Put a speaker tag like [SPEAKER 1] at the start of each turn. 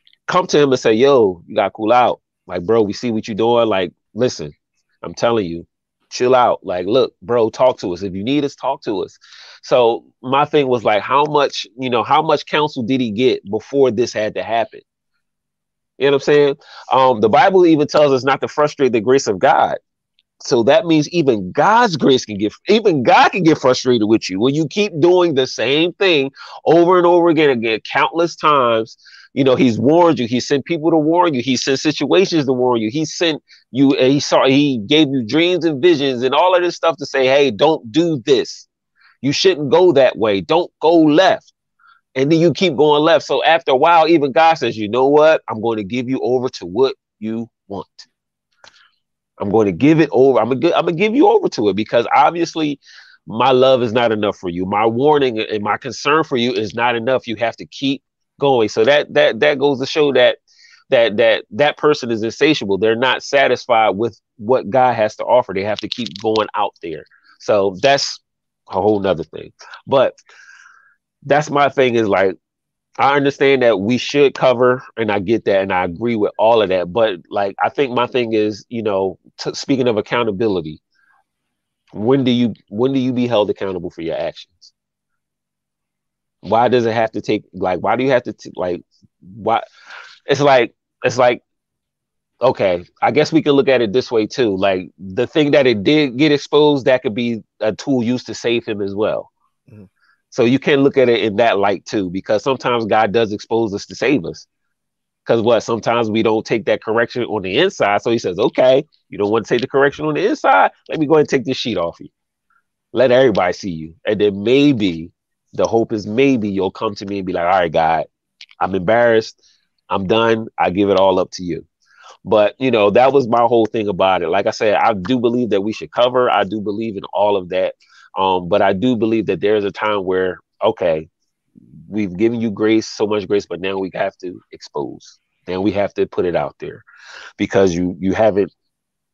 [SPEAKER 1] come to him and say, "Yo, you got cool out, like, bro. We see what you're doing. Like, listen, I'm telling you, chill out. Like, look, bro, talk to us. If you need us, talk to us." So my thing was like, how much you know, how much counsel did he get before this had to happen? You know what I'm saying? Um, the Bible even tells us not to frustrate the grace of God. So that means even God's grace can get, even God can get frustrated with you when you keep doing the same thing over and over again, again, countless times. You know, He's warned you. He sent people to warn you. He sent situations to warn you. He sent you. He saw. He gave you dreams and visions and all of this stuff to say, "Hey, don't do this. You shouldn't go that way. Don't go left." And then you keep going left. So after a while, even God says, "You know what? I'm going to give you over to what you want." I'm going to give it over. I'm gonna, I'm gonna give you over to it because obviously my love is not enough for you. My warning and my concern for you is not enough. You have to keep going. So that that that goes to show that that that that person is insatiable. They're not satisfied with what God has to offer. They have to keep going out there. So that's a whole nother thing. But that's my thing is like I understand that we should cover, and I get that, and I agree with all of that. But like, I think my thing is, you know, t- speaking of accountability, when do you when do you be held accountable for your actions? Why does it have to take like? Why do you have to t- like? Why? It's like it's like okay. I guess we could look at it this way too. Like the thing that it did get exposed, that could be a tool used to save him as well. So you can look at it in that light too, because sometimes God does expose us to save us. Because what? Sometimes we don't take that correction on the inside. So he says, okay, you don't want to take the correction on the inside. Let me go and take this sheet off you. Let everybody see you. And then maybe the hope is maybe you'll come to me and be like, all right, God, I'm embarrassed. I'm done. I give it all up to you. But you know, that was my whole thing about it. Like I said, I do believe that we should cover. I do believe in all of that. Um, but I do believe that there's a time where, okay, we've given you grace, so much grace, but now we have to expose. Then we have to put it out there because you you haven't